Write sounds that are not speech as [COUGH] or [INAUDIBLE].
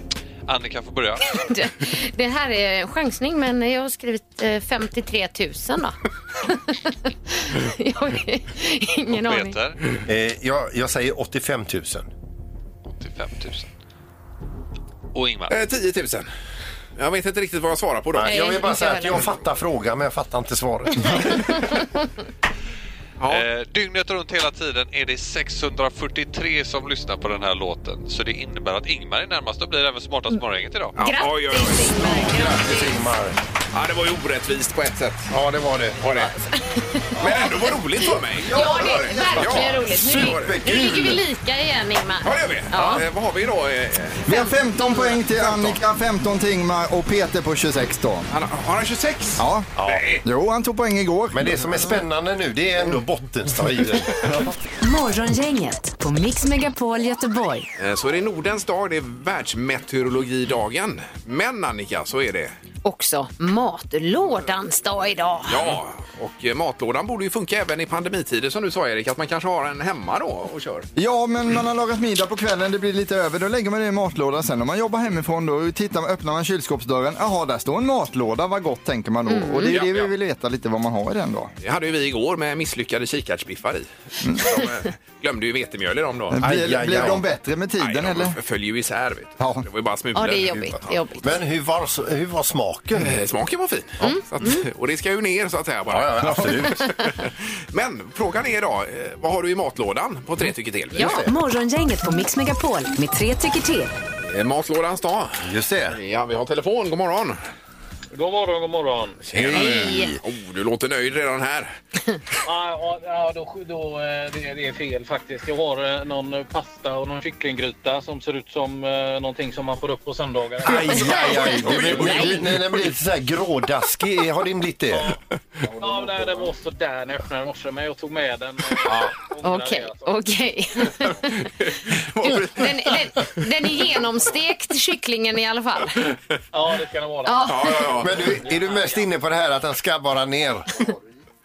Annika får börja. Det, det här är en chansning, men jag har skrivit eh, 53 000 då. [LAUGHS] jag har ingen Och aning. Peter, Eh, jag, jag säger 85 000. 85 000. Och Ingmar. Eh, 10 000. Jag vet inte riktigt vad jag svarar på då. Nej, jag vill bara inte säga jag att jag [LAUGHS] heller. fattar frågan men jag fattar inte svaret. Ja. Eh, dygnet runt hela tiden är det 643 som lyssnar på den här låten. Så det innebär att Ingmar är närmast och blir även smartast i morgongänget idag. Grattis, oj, oj, oj. Ingmar. Grattis Ingmar! Ja, det var ju orättvist på ett sätt. Ja, det var det. Var det. Men ändå var roligt för mig. Ja, det är verkligen Ja, roligt. Nu, nu superkul. ligger vi lika igen, Ingmar. Ja, det gör vi. Ja. Eh, vad har vi då? Eh, Vi har 15 poäng till Annika, 15 till Ingmar och Peter på 26 då. han, har han 26? Ja. Nej. Jo, han tog poäng igår. Men det som är spännande nu, det är ändå bottenstriden. Morgongänget på Mix Megapol Göteborg. Eh, Så är det Nordens dag, det är världsmeteorologidagen. Men Annika, så är det. Också matlådans dag idag. Ja, och eh, matlådan borde ju funka även i pandemitider som du sa Erik, att man kanske har en hemma då och kör. Ja, men man har lagat middag på kvällen, det blir lite över. Då lägger man det i matlådan sen. Om man jobbar hemifrån då tittar, man- öppnar man kylskåpsdörren. Jaha, där står en matlåda. Vad gott, tänker man då. Mm. och det är ju Ja, det vi ja. vill veta lite vad man har i den då. Det hade ju vi igår med misslyckade kikärtsbiffar i. Mm. De eh, glömde ju vetemjöl i dem då. Blir, aj, aj. blir de bättre med Nej, tiden de eller? följer ju isär vet du. Ja. Det var ju bara smulor. Ja, det är jobbigt. Det [LAUGHS] är jobbigt. Men hur var, hur var smaken? Eh, Smaken var fin. Mm. Så att, och det ska ju ner så att säga bara. Ja, ja, absolut. [LAUGHS] Men frågan är idag, eh, vad har du i matlådan på Mm. tre tycker till? Ja. Morgongänget på Mix Megapol med tre tycker till. Eh, Matlådans dag. Just det. Ja, vi har telefon. God morgon. God morgon, god morgon. Hej. Oh, du låter nöjd redan här. Ja, ja, då, då, eh, det, det är fel faktiskt. Jag har eh, någon pasta och någon kycklinggryta som ser ut som eh, någonting som man får upp på söndagar. Aj, aj, aj. Oj, oj, Det oj. blir, när den blir lite så här grådaskig, har din blivit det? Ja, nej, den var så där när jag öppnade den i morse, men jag tog med den. eh, och ångrade Okej, det, alltså. okej. Den, den, den är genomstekt, kycklingen i alla fall. Ja, det ska den vara. Ja. Ja, Ja, ja, ja. Men du, är du mest inne på det här att den ska bara ner?